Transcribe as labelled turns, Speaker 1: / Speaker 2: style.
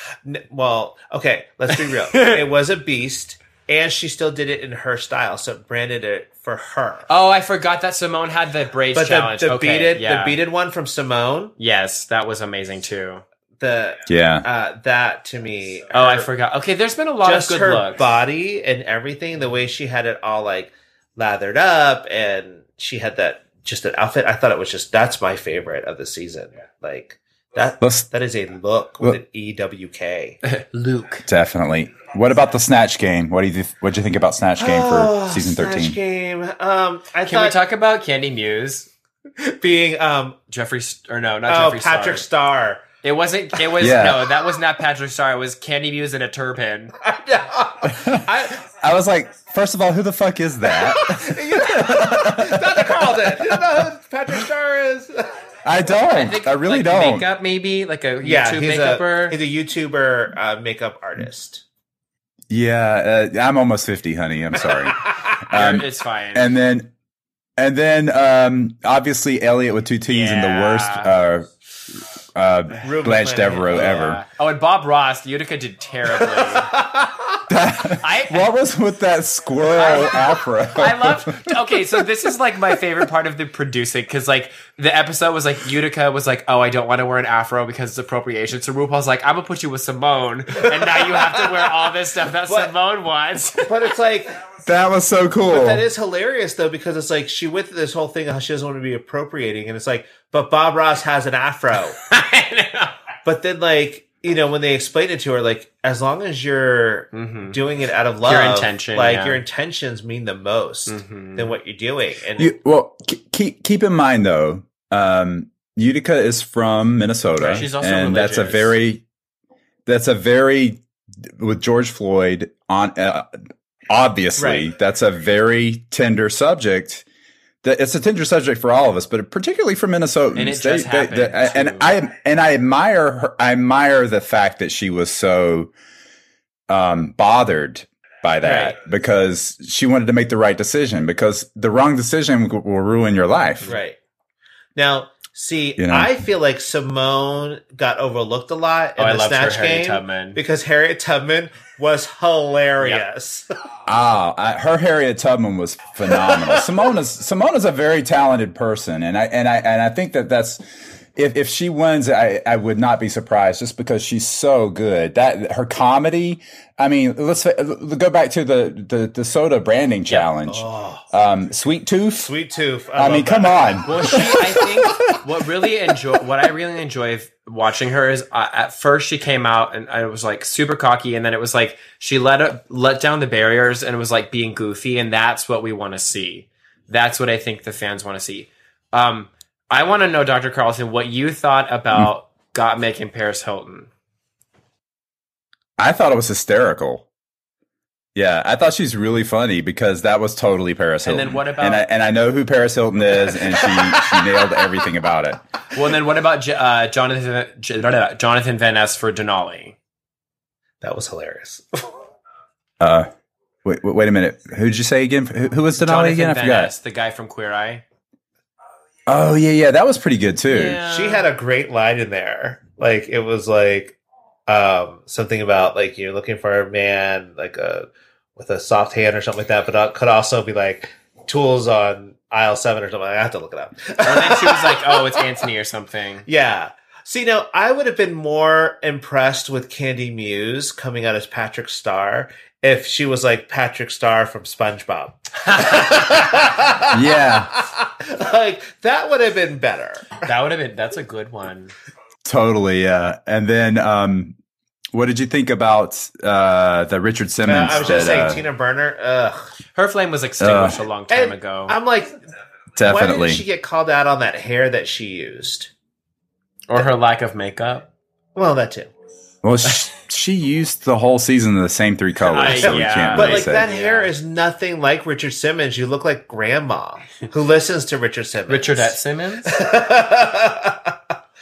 Speaker 1: N- well, okay, let's be real. it was a beast, and she still did it in her style, so it branded it for her.
Speaker 2: Oh, I forgot that Simone had the braids
Speaker 1: but the,
Speaker 2: challenge.
Speaker 1: the
Speaker 2: okay,
Speaker 1: beaded
Speaker 2: yeah.
Speaker 1: the beaded one from Simone
Speaker 2: Yes, that was amazing too.
Speaker 1: the
Speaker 3: Yeah,
Speaker 1: uh, that to me
Speaker 2: Oh, I
Speaker 1: her-
Speaker 2: forgot. Okay, there's been a lot
Speaker 1: just
Speaker 2: of good
Speaker 1: her
Speaker 2: looks.
Speaker 1: body and everything the way she had it all like lathered up and she had that just an outfit I thought it was just that's my favorite of the season like that
Speaker 3: let's
Speaker 1: that is a look with an E W K
Speaker 2: Luke.
Speaker 3: definitely. What about the snatch game? What do you th- what do you think about snatch game for season thirteen?
Speaker 1: Ah, game um I
Speaker 2: Can we
Speaker 1: thought
Speaker 2: talk about Candy Muse?
Speaker 1: being um
Speaker 2: Jeffrey St- or no, not
Speaker 1: oh
Speaker 2: Jeffrey
Speaker 1: Patrick Star
Speaker 2: It wasn't. It was
Speaker 3: Yeah.
Speaker 2: no. That was not Patrick Star. It was Candy Muse in a turban.
Speaker 1: I,
Speaker 3: I was like, first of all, who the fuck is that?
Speaker 1: Dr. Carlton. You don't know who Patrick Starr is.
Speaker 3: I don't. I, really
Speaker 2: like
Speaker 3: don't.
Speaker 2: Makeup maybe like a
Speaker 1: Yeah,
Speaker 2: YouTube
Speaker 1: he's
Speaker 2: makeuper.
Speaker 1: a he's a YouTuber uh, makeup artist.
Speaker 3: Yeah, uh, I'm almost 50, honey. I'm sorry. um,
Speaker 2: it's fine.
Speaker 3: and then, and then, um, obviously Elliot with two T's and the worst, uh, uh,
Speaker 1: Ruben
Speaker 3: Blanche
Speaker 1: Planet,
Speaker 3: Devereaux
Speaker 2: Yeah. Oh, and Bob Ross, Utica did terribly. I
Speaker 3: ever. What was with that squirrel opera?
Speaker 2: I love. Okay, so this is like my favorite part of the producing because like the episode was like Utica was like, oh, I don't want to wear an afro because it's appropriation. So RuPaul's like, I'm gonna put you with Simone, and now you have to wear all this stuff that
Speaker 1: What?
Speaker 2: Simone wants.
Speaker 1: But it's like
Speaker 3: that was so cool.
Speaker 1: that is hilarious though because it's like she went through this whole thing how she doesn't want to be appropriating and it's like but Bob Ross has an afro. But then like you know when they explain it to her like as long as you're
Speaker 2: Mhm.
Speaker 1: doing it out of love
Speaker 2: intention,
Speaker 1: like
Speaker 2: yeah. Mm-hmm.
Speaker 1: your intentions mean the most than what you're doing and
Speaker 3: you, well, ke- keep keep in mind though, um, Utica is from Minnesota,
Speaker 2: Right, she's also
Speaker 3: and that's a
Speaker 2: religious.
Speaker 3: very, that's a very with George Floyd on. Uh, obviously,
Speaker 1: Right.
Speaker 3: that's a very tender subject. That it's a tender subject for all of us, but particularly for Minnesotans.
Speaker 2: And it just happened
Speaker 3: and
Speaker 2: to-
Speaker 3: I and I admire her. I admire the fact that she was so um, bothered by that because she wanted to make the right decision because the wrong decision w- will ruin your life.
Speaker 1: Right. Now, see,
Speaker 3: You know?
Speaker 1: I feel like Simone got overlooked a lot in
Speaker 2: Oh, I
Speaker 1: the
Speaker 2: loved her
Speaker 1: Snatch
Speaker 2: Harriet
Speaker 1: game
Speaker 2: Tubman.
Speaker 1: because Harriet Tubman was hilarious.
Speaker 3: Ah, I, her Harriet Tubman was phenomenal. Simona's Simona's a very talented person, and I and I and I think that that's. If, if she wins, I, I would not be surprised just because she's so good. That her comedy, I mean, let's fa- l- go back to the, the, the soda branding challenge. Um, sweet tooth.
Speaker 1: Oh. Sweet tooth.
Speaker 3: I mean, come on.
Speaker 2: Well, she, I think what really enjoy what I really enjoy of watching her is uh, at first she came out and I was like super cocky, and then it was like she let up, let down the barriers and was like being goofy, and that's what we want to see. That's what I think the fans want to see. Um, I want to know, Dr. Carlson, what you thought about got making Paris Hilton.
Speaker 3: I thought it was hysterical. Yeah, I thought she's really funny because that was totally Paris
Speaker 2: And
Speaker 3: Hilton.
Speaker 2: then what about-
Speaker 3: And I, and I know who Paris Hilton is, and she, she nailed everything about it.
Speaker 2: Well, and then what about J- uh, Jonathan J- Jonathan Van Ness for Denali?
Speaker 1: That was hilarious.
Speaker 3: Uh, wait, wait, wait a minute. Who did you say again? Who, who was Denali
Speaker 2: Jonathan
Speaker 3: again? I
Speaker 2: Van
Speaker 3: forgot.
Speaker 2: Ness, the guy from Queer Eye.
Speaker 3: Oh yeah, yeah, that was pretty good too.
Speaker 2: Uh,
Speaker 1: she had a great line in there. Like it was like um something about like you're looking for a man like a with a soft hand or something like that, but it could also be like tools on aisle seven or something. I have to look it up.
Speaker 2: and then she was like, "Oh, it's Anthony or something."
Speaker 1: Yeah. See, now I would have been more impressed with Candy Muse coming out as Patrick Starr if she was like Patrick Starr from SpongeBob.
Speaker 3: yeah,
Speaker 1: like that would have been better.
Speaker 2: That would have been. That's a good one.
Speaker 3: totally. Yeah, and then um, what did you think about uh the Richard Simmons?
Speaker 1: I was just
Speaker 3: that,
Speaker 1: saying
Speaker 3: uh,
Speaker 1: Tina Burner. Ugh.
Speaker 2: Her flame was extinguished a long time
Speaker 1: And
Speaker 2: ago,
Speaker 1: I'm like, why
Speaker 3: definitely.
Speaker 1: did she get called out on that hair that she used?
Speaker 2: or her lack of makeup.
Speaker 1: Well, that too.
Speaker 3: well, she, she used the whole season of the same three colors,
Speaker 2: I-
Speaker 3: so we
Speaker 2: yeah.
Speaker 3: can't.
Speaker 1: But
Speaker 3: really
Speaker 1: like
Speaker 3: say.
Speaker 1: that hair is nothing like Richard Simmons. You look like grandma who listens to Richard Simmons.
Speaker 2: Richard at Simmons.